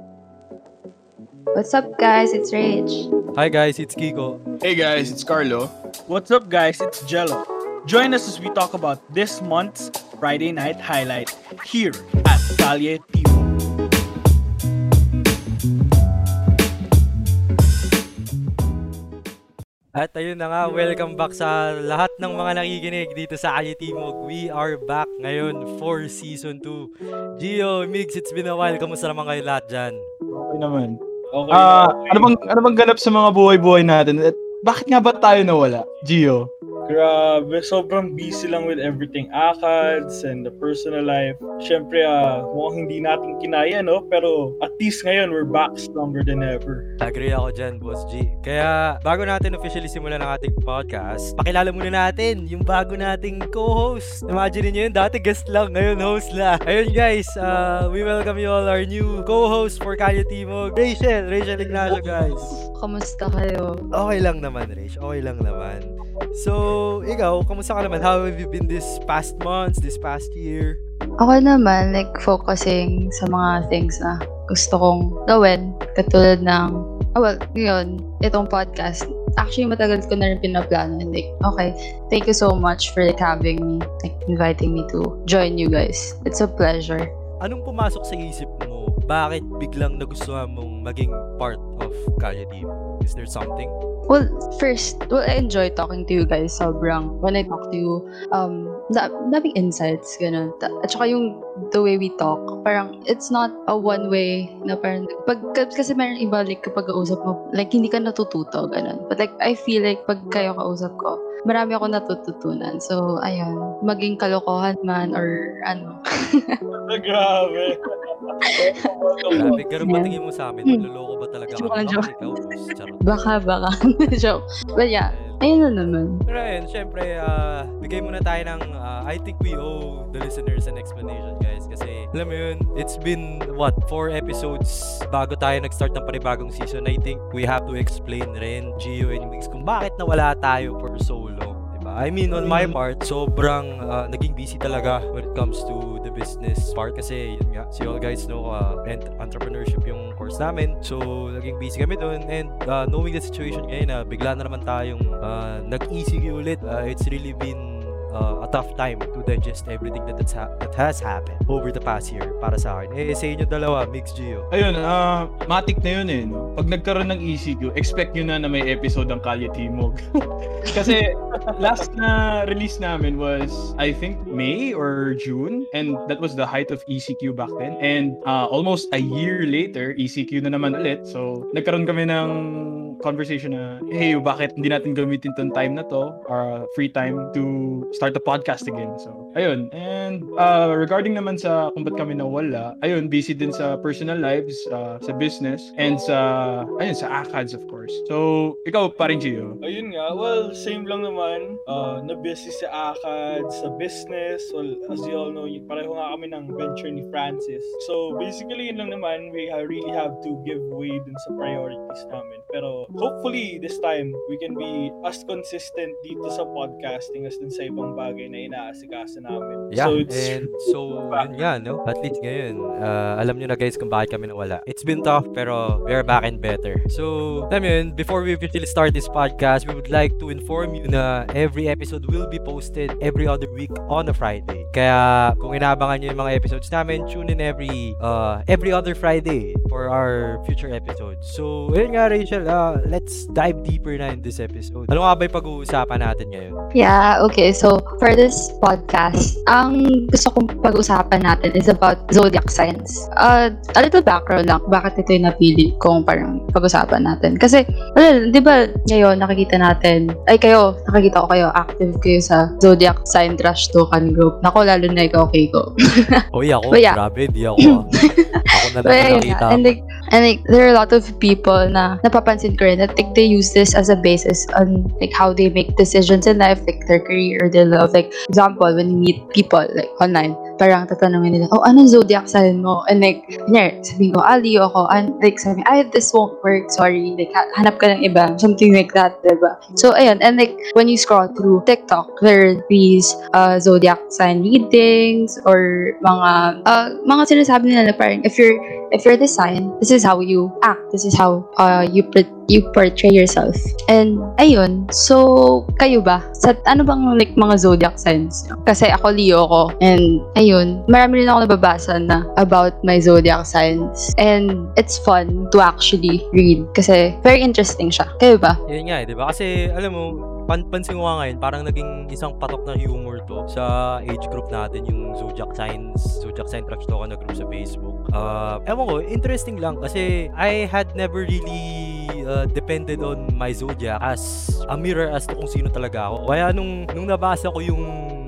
What's up, guys? It's Rage. Hi guys, it's Kiko. Hey guys, it's Carlo. What's up guys, it's Jello. Join us as we talk about this month's Friday night highlight here at Calle Timo. At ayun na nga, welcome back sa lahat ng mga nakikinig dito sa Ali Timog. We are back ngayon for Season 2. Gio, Migs, it's been a while. Kamusta naman kayo lahat dyan? okay naman. Okay. Ah, ano bang ano bang ganap sa mga buhay-buhay natin? At bakit nga ba tayo nawala? Gio. Grabe, sobrang busy lang with everything ACADS and the personal life. Siyempre, ah, mukhang hindi natin kinaya, no? Pero at least ngayon, we're back stronger than ever. Agree ako dyan, Boss G. Kaya bago natin officially simulan ang ating podcast, pakilala muna natin yung bago nating co-host. Imagine niyo yun, dati guest lang, ngayon host na. Ayun guys, uh, we welcome you all our new co-host for Kalyo Timog, Rachel, Rachel Ignacio guys. Kamusta kayo? Okay lang naman, Rach. Okay lang naman. So, ikaw, kamusta ka naman? How have you been this past months, this past year? Ako naman, like, focusing sa mga things na gusto kong gawin. Katulad ng, oh well, yun, itong podcast. Actually, matagal ko na rin pinaplano. And like, okay, thank you so much for like having me, like inviting me to join you guys. It's a pleasure. Anong pumasok sa isip mo? Bakit biglang nagustuhan mong maging part of Kalyo Team? Is there something? Well, first, well, I enjoy talking to you guys. Sobrang, when I talk to you, um, da daming insights, ganun. At saka yung, the way we talk, parang, it's not a one way na parang, pag, kasi meron iba, like, kapag kausap mo, like, hindi ka natututo, ganun. But like, I feel like, pag kayo kausap ko, marami ako natututunan. So, ayun, maging kalokohan man, or ano. Ah, Grabe. Grabe, ganun ba tingin mo sa amin? Hmm. Manloloko ba talaga lang, Bakit joke. ikaw? Charot. baka, baka. Joke. But yeah, ayun na naman. Pero ayun, syempre, ah, bigay muna tayo ng, ah, I think we owe the listeners an explanation, guys. Kasi, alam mo yun, it's been, what, four episodes bago tayo nag-start ng panibagong season. I think we have to explain rin, Gio and Mix, kung bakit nawala tayo for so long. I mean, on my part, sobrang ah, naging busy talaga when it comes to the business part. Kasi, yun nga, you all guys know, uh, entrepreneurship yung course namin. So, naging busy kami doon. And uh, knowing the situation ngayon na bigla na naman tayong uh, nag-ECQ ulit, uh, it's really been uh, a tough time to digest everything that, that's ha- that has happened over the past year para sa akin. Eh, sa inyo dalawa, Mix Gio. Ayun, ah, matik na yun eh. Pag nagkaroon ng ECQ, expect nyo na na may episode ng Kalye Timog. Kasi last na release namin was, I think, May or June. And that was the height of ECQ back then. And ah, almost a year later, ECQ na naman ulit. So, nagkaroon kami ng conversation na, hey, bakit hindi natin gamitin tong time na to, or free time to start the podcast again. So, ayun. And uh, regarding naman sa kung ba't kami nawala, ayun, busy din sa personal lives, uh, sa business, and sa, ayun, sa ACADS, of course. So, ikaw, paring Gio. Ayun nga, well, same lang naman. Uh, na-busy sa ACAD, sa business. Well, as you all know, pareho nga kami ng venture ni Francis. So, basically, yun lang naman. We really have to give way dun sa priorities namin. Pero, hopefully, this time, we can be as consistent dito sa podcasting as dun sa ibang bagay na inaasikaso namin. Yeah, So, it's and so, yun nga, no? At least ngayon, uh, alam nyo na guys kung bakit kami nawala. It's been tough, pero we are back and better. So, alam yun, before we officially start this podcast, we would like to inform you na every episode will be posted every other week on a Friday. Kaya, kung inaabangan nyo yung mga episodes namin, tune in every, uh, every other Friday for our future episodes. So, yun nga, Rachel, uh, let's dive deeper na in this episode. Ano nga ba yung pag-uusapan natin ngayon? Yeah, okay. So, for this podcast, ang gusto kong pag-usapan natin is about zodiac signs. Uh, a little background lang, bakit ito yung napili kong parang pag-usapan natin. Kasi, well, di ba, ngayon nakikita natin, ay kayo, nakikita ko kayo, active kayo sa zodiac sign trash token group. Nako, lalo na ikaw, Keiko. Oy, ako, But yeah. grabe, di ako. na lang But nakita. and like, and like, there are a lot of people na napapansin ko rin that like, they use this as a basis on like how they make decisions in life, like their career or their love. Like, example, when you meet people like online, parang tatanungin nila, oh, anong zodiac sign mo? And like, kunyari, sabihin ko, ah, Leo ako. And like, sabi, ay, this won't work, sorry. Like, ha- hanap ka ng iba. Something like that, diba? So, ayun. And like, when you scroll through TikTok, there are these uh, zodiac sign readings or mga, uh, mga sinasabi nila na parang, if you're, if you're this sign, this is how you act. This is how uh, you pre- you portray yourself. And ayun, so kayo ba? Sa ano bang like mga zodiac signs? Kasi ako Leo ko and ayun, marami rin ako nababasa na about my zodiac signs. And it's fun to actually read kasi very interesting siya. Kayo ba? Yun nga eh, di ba? Kasi, alam mo, pan pansin ko nga ngayon, parang naging isang patok ng humor to sa age group natin, yung Zodiac Signs, Zodiac Sign Trash Talk na group sa Facebook. Uh, ewan ko, interesting lang kasi I had never really uh, depended on my Zodiac as a mirror as to kung sino talaga ako. Kaya nung, nung nabasa ko yung